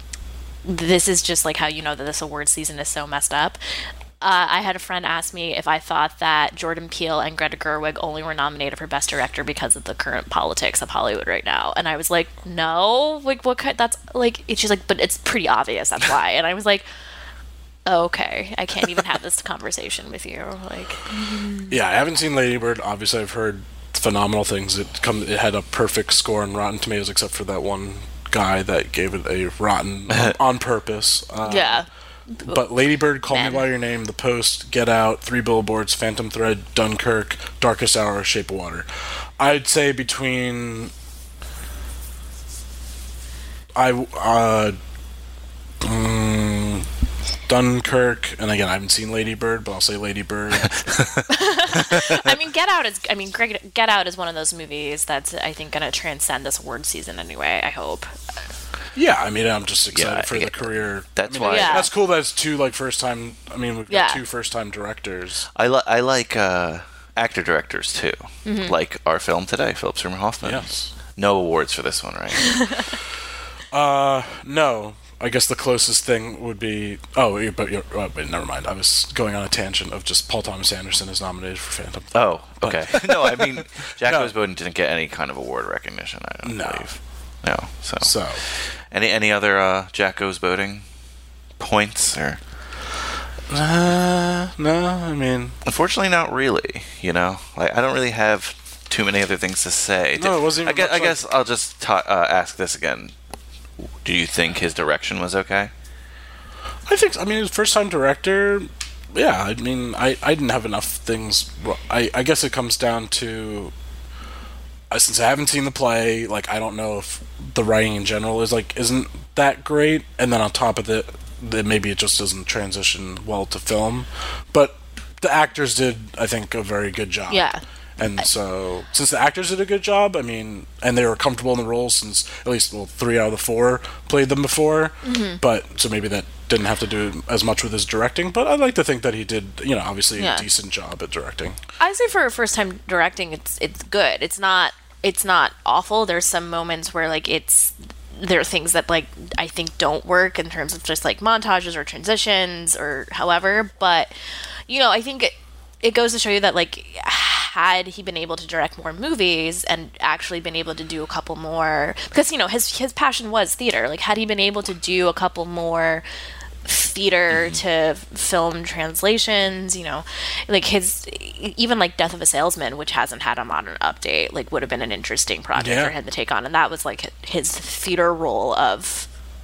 this is just like how you know that this award season is so messed up. Uh, I had a friend ask me if I thought that Jordan Peele and Greta Gerwig only were nominated for Best Director because of the current politics of Hollywood right now, and I was like, "No, like what kind? That's like." and She's like, "But it's pretty obvious that's why," and I was like, "Okay, I can't even have this conversation with you." Like, yeah, I haven't seen Lady Bird. Obviously, I've heard phenomenal things. It come, it had a perfect score on Rotten Tomatoes, except for that one guy that gave it a rotten on, on purpose. Uh, yeah, But Ladybird, Call Man. Me By Your Name, The Post, Get Out, Three Billboards, Phantom Thread, Dunkirk, Darkest Hour, Shape of Water. I'd say between. I. Uh, mm, Dunkirk, and again, I haven't seen Ladybird, but I'll say Ladybird. I mean, Get Out is. I mean, Greg, Get Out is one of those movies that's I think going to transcend this award season anyway. I hope. yeah, I mean, I'm just excited Yeah, for I the get- career. That's I mean, why Yeah. That's cool. That's two like first time. I mean, we've got Yeah. two first time directors. I, li- I like uh, actor directors too, Mm-hmm. like our film today, Philip Seymour Hoffman. Yes. No awards for this one, right? No, I guess the closest thing would be. Oh, you- but you're, oh, wait, never mind. I was going on a tangent of just Paul Thomas Anderson is nominated for Phantom. oh, okay. no, I mean Jack No. Osboden didn't get any kind of award recognition. I don't No. believe. No. So. So any any other uh, Jack Osboden points or? Uh, no, I mean, Unfortunately, not really. You know, like I don't really have too many other things to say. No, it wasn't I even guess, much I guess I'll just ta- uh, ask this again. Do you think his direction was okay? I think I mean his first time director. Yeah, I mean, I, I didn't have enough things. wr- I I guess it comes down to uh, since I haven't seen the play, like I don't know if the writing in general is like isn't that great. And then on top of it, that maybe it just doesn't transition well to film. But the actors did, I think, a very good job. Yeah. And so, since the actors did a good job, I mean, and they were comfortable in the roles, since at least well, three out of the four played them before. Mm-hmm. But so maybe that didn't have to do as much with his directing. But I'd like to think that he did, you know, obviously Yeah. a decent job at directing. I say for a first time directing, it's it's good. It's not it's not awful. There's some moments where like it's there are things that like I think don't work in terms of just like montages or transitions or however. But you know, I think it, it goes to show you that like had he been able to direct more movies and actually been able to do a couple more because you know his his passion was theater. Like had he been able to do a couple more theater to film translations you know like his even like death of a salesman which hasn't had a modern update like would have been an interesting project Yeah. for him to take on and that was like his theater role of